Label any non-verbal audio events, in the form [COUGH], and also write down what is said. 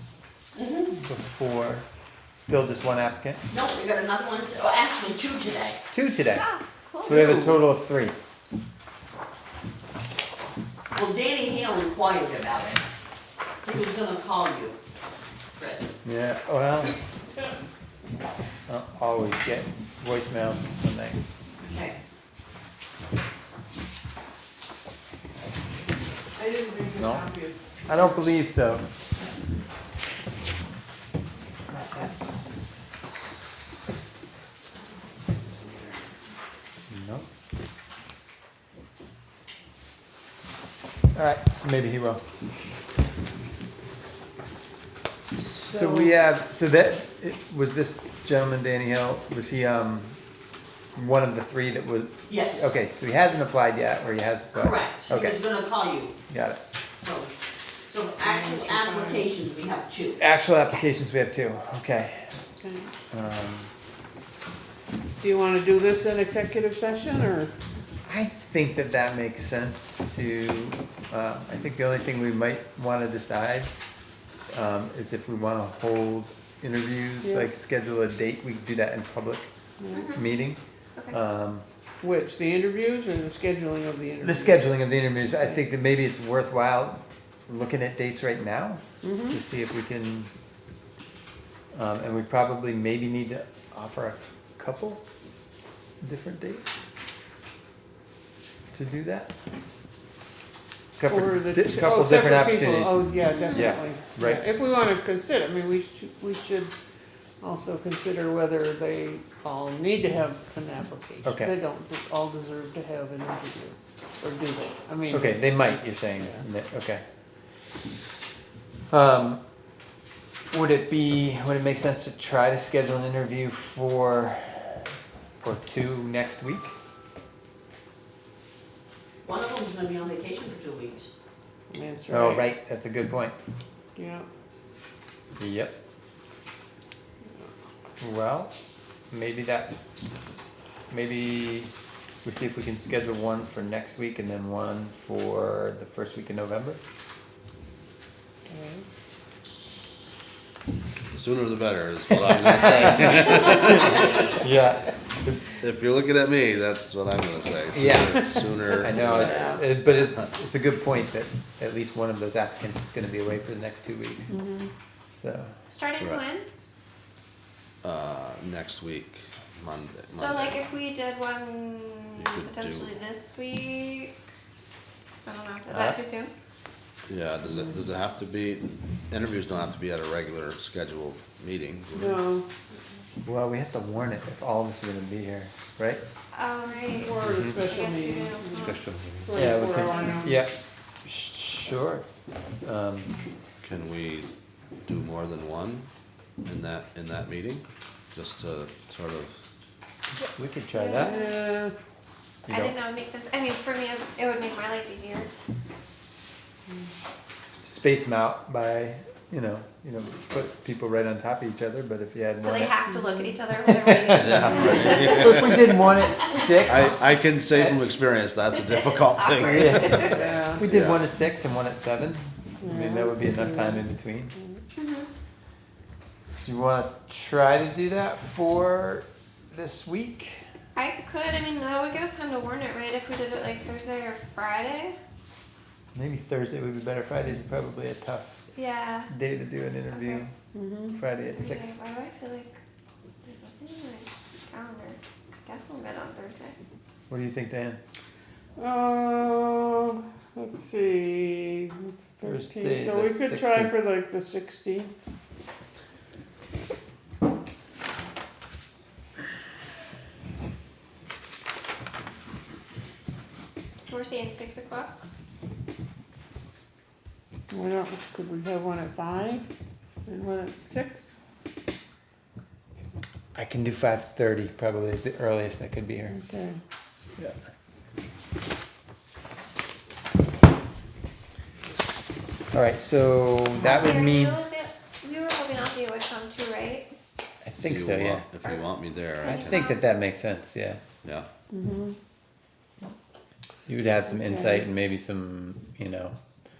Mm-hmm. before, still just one applicant, No, we got another one, to- oh, actually two today. two today. Oh, cool. So we have a total of three. Well, Danny Hale inquired about it. He was gonna call you, Chris. Yeah, well, I always get voicemails when they, Okay. I didn't bring this No. up here. I don't believe so. Unless that's. Nope. Alright, so maybe he will. So we have, so that, it- was this gentleman, Danny Hill, was he, um, one of the three that was, Yes. okay, so he hasn't applied yet, or he has applied? Correct. He was Okay, gonna call you, got it. so, so actual applications, we have two. Actual applications, we have two, okay. Okay. Um, Do you wanna do this in executive session, or? I think that that makes sense to, uh, I think the only thing we might wanna decide, um, is if we wanna hold interviews, Yeah. like schedule a date, we could do that in public Mm-hmm. meeting. Okay. Um, Which, the interviews or the scheduling of the the interviews? scheduling of the interviews, I think that maybe it's worthwhile looking at dates right now Mm-hmm. to see if we can, um, and we probably maybe need to offer a couple different dates to do that. Couple Or the di- two- couple oh, different separate people. opportunities. Oh, yeah, definitely. right. If we wanna consider, I mean, we should, we should also consider whether they all need to have an application. Okay. They don't all deserve to have an interview, or do they? I mean. Okay, they might, you're saying, that- okay. Um, would it be, would it make sense to try to schedule an interview for, for two next week? One of them's gonna be on vacation for two weeks. That's right. Oh, right, that's a good point. Yeah, Yep. Well, maybe that, maybe we see if we can schedule one for next week and then one for the first week in November. okay. Sooner the better is what I'm [LAUGHS] gonna say. Yeah. if you're looking at me, that's what I'm gonna say. Sooner, Yeah. [LAUGHS] Sooner. I know, it- it- but it, it's a good point that at least one of those applicants is gonna be away for the next two weeks. Mm-hmm. So, Starting Right. when? Uh, next week, Monday. So Monday. like if we did one You could do- potentially this week, I don't know, is Uh, that too soon? yeah. Does it does it have to be? Interviews don't have to be at a regular scheduled meeting. do they? No, well, we have to warn it if all of us are gonna be here, right? All right. Um, or a Mm-hmm. I special guess we do. meeting. huh? Yeah, we 24 can, hour. yeah, Sh- sure. Um, Can we do more than one in that in that meeting? Just to sort of. we could try that, Yeah, you I know. think that would make sense, I mean, for me, it would make my life easier. space them out by, you know, you know, put people right on top of each other, but if you had So one they at, have to look at each other when [LAUGHS] they're [LAUGHS] reading. if we did one at six, I, I can say from experience that's a [LAUGHS] difficult thing. yeah, yeah. we did Yeah. one at six and one at seven. I mean, that would be enough time in between. Do you want to try to do that for this week? I could, I mean, that would give us time to warn it, right, if we did it like Thursday or Friday? Maybe Thursday would be better. Friday's probably a tough Yeah. day to do an interview. Mhm. Friday at Thursday. six. Why do I feel like there's nothing in my calendar? I guess I'm good on Thursday. What do you think, Dan? Um, let's see, it's Thursday, thirteen, so the we could try 16th. for like the sixteenth. We're saying six o'clock? Why not, could we have one at five and one at six? I can do five thirty. Probably is the earliest I could be here. Okay, Yeah. All right, so that would Mary, mean, you look at- We were hoping I'll be with them too, right? I think If you so, yeah. want- If you want me there, I I can. think that that makes sense, yeah. Yeah. mm-hmm. You would have some Okay. insight and maybe some, you know,